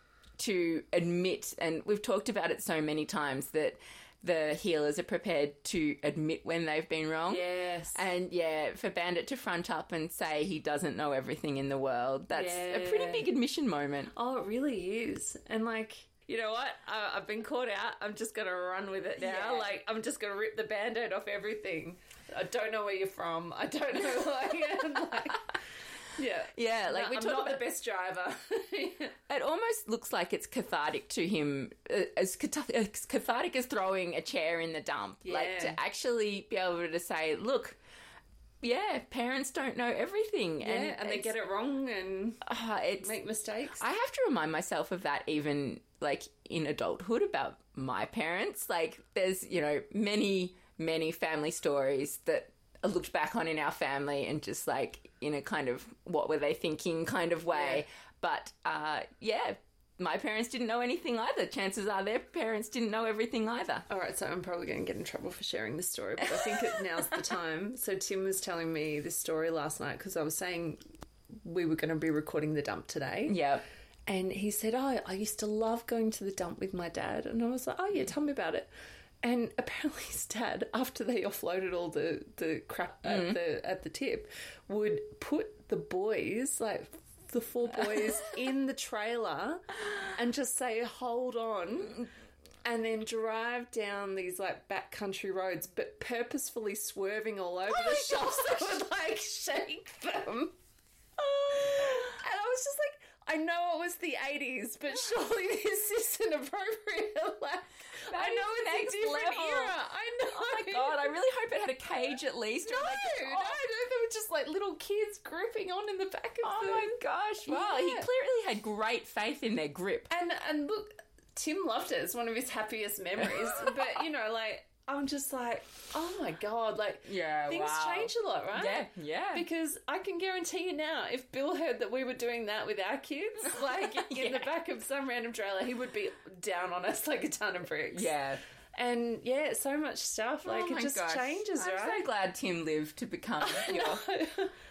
to admit, and we've talked about it so many times that the healers are prepared to admit when they've been wrong. Yes. And yeah, for Bandit to front up and say he doesn't know everything in the world, that's a Yeah. pretty big admission moment. oh, it really is. And like, you know what? I, I've been caught out. I'm just going to run with it now. Yeah. Like, I'm just going to rip the band aid off everything. I don't know where you're from. I don't know who I am. Like, yeah. Yeah, like No, we I'm talk not about- the best driver. It almost looks like it's cathartic to him, uh, as, cath- as cathartic as throwing a chair in the dump. Like Yeah. to actually be able to say, look, yeah, parents don't know everything, yeah, and, they it's- get it wrong and ah, it's, make mistakes. I have to remind myself of that even like in adulthood about my parents. Like there's, you know, many, many family stories that are looked back on in our family and just like in a kind of what were they thinking kind of way. But uh yeah, my parents didn't know anything either. Chances are their parents didn't know everything either. All right, so I'm probably going to get in trouble for sharing this story, but I think it, now's the time. So Tim was telling me this story last night because I was saying we were going to be recording the dump today. Yeah. And he said, Oh, I used to love going to the dump with my dad. And I was like, Oh, yeah, tell me about it. And apparently, his dad, after they offloaded all the, the crap at, the, at the tip, would put the boys, like the four boys, in the trailer and just say, Hold on. And then drive down these like backcountry roads, but purposefully swerving all Oh over the shops that would like shake them. Ah. And I was just like, I know it was the 80s, but surely this isn't appropriate. like, I is know it's next a different level. era. I know. Oh my god, I really hope it had a cage at least. or No, like- no, no, they were just like little kids grouping on in the back of Oh the... my gosh. Wow, he Yeah. clearly had great faith in their grip. And, and look, Tim loved it. It's one of his happiest memories. but, you know, like, I'm just like, oh my god, like, Yeah, things wow. change a lot, right? Yeah, yeah. Because I can guarantee you now, if Bill heard that we were doing that with our kids, like in the back of some random trailer, he would be down on us like a ton of bricks. yeah. And yeah, so much stuff. Like Oh it my just gosh. changes, I'm right? so glad Tim lived to become your